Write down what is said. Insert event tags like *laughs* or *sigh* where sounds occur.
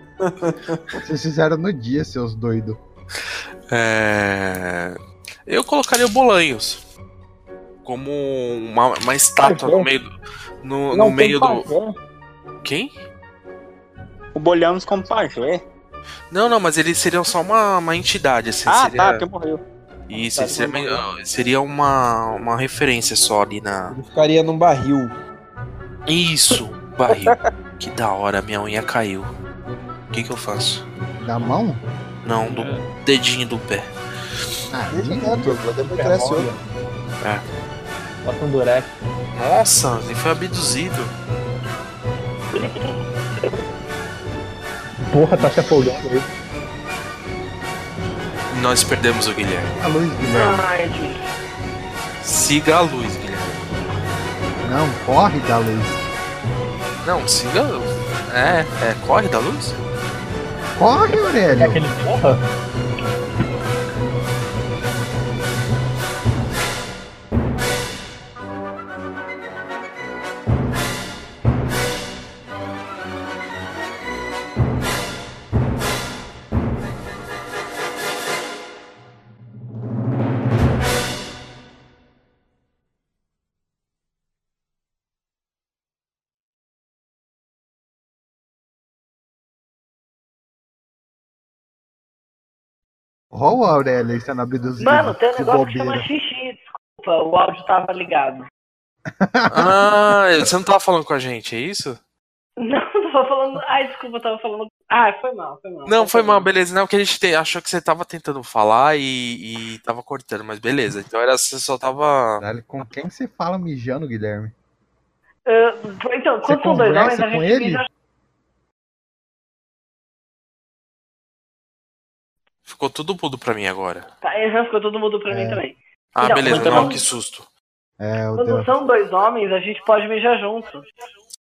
Vocês fizeram no dia, seus doidos. É... Eu colocaria o Bolanhos. Como uma, uma estátua no meio do. No, no meio do. Quem? O Bolhamos como pajé. Não, não, mas eles seriam só uma, uma entidade, assim. Ah, seria- tá, porque morreu. Isso, Tá, seria, tá, meio- seria uma, uma referência só ali na. Ficaria num barril. Isso, barril. que da hora, minha unha caiu. O que que eu faço? Da mão? Não, do dedinho do pé. Ah, Deixa quieto, depois cresce outro. É. Bota um durex. Nossa, ele foi abduzido. Porra, tá se afogando aí. Nós perdemos o Guilherme. A luz, Guilherme. Ai, gente. Siga a luz, Guilherme. Não, corre da luz. Não, siga. É, é, corre da *laughs* luz? Corre, Aurélio. porra? Olha o Aurélio sendo abduzido. Mano, tem um que negócio que chama bobeira. xixi, desculpa, o áudio tava ligado. *laughs* Ah, você não tava falando com a gente, é isso? Não, tava falando. Ai, desculpa, tava falando. Ah, foi mal, foi mal. Não, foi mal, beleza. Não, que a gente te- achou que você tava tentando falar e, e tava cortando, mas beleza. Então era você só tava. Com quem você fala mijando, Guilherme? Ah, foi- então, Você quantos são dois homens? conversa A com gente ele? mija- Ficou tudo mudo pra mim agora. Tá, aham, ficou todo mundo pra mim também. Ah, Então, beleza, quando- não, que susto. É, o Quando Deus. são dois homens, a gente pode mijar junto.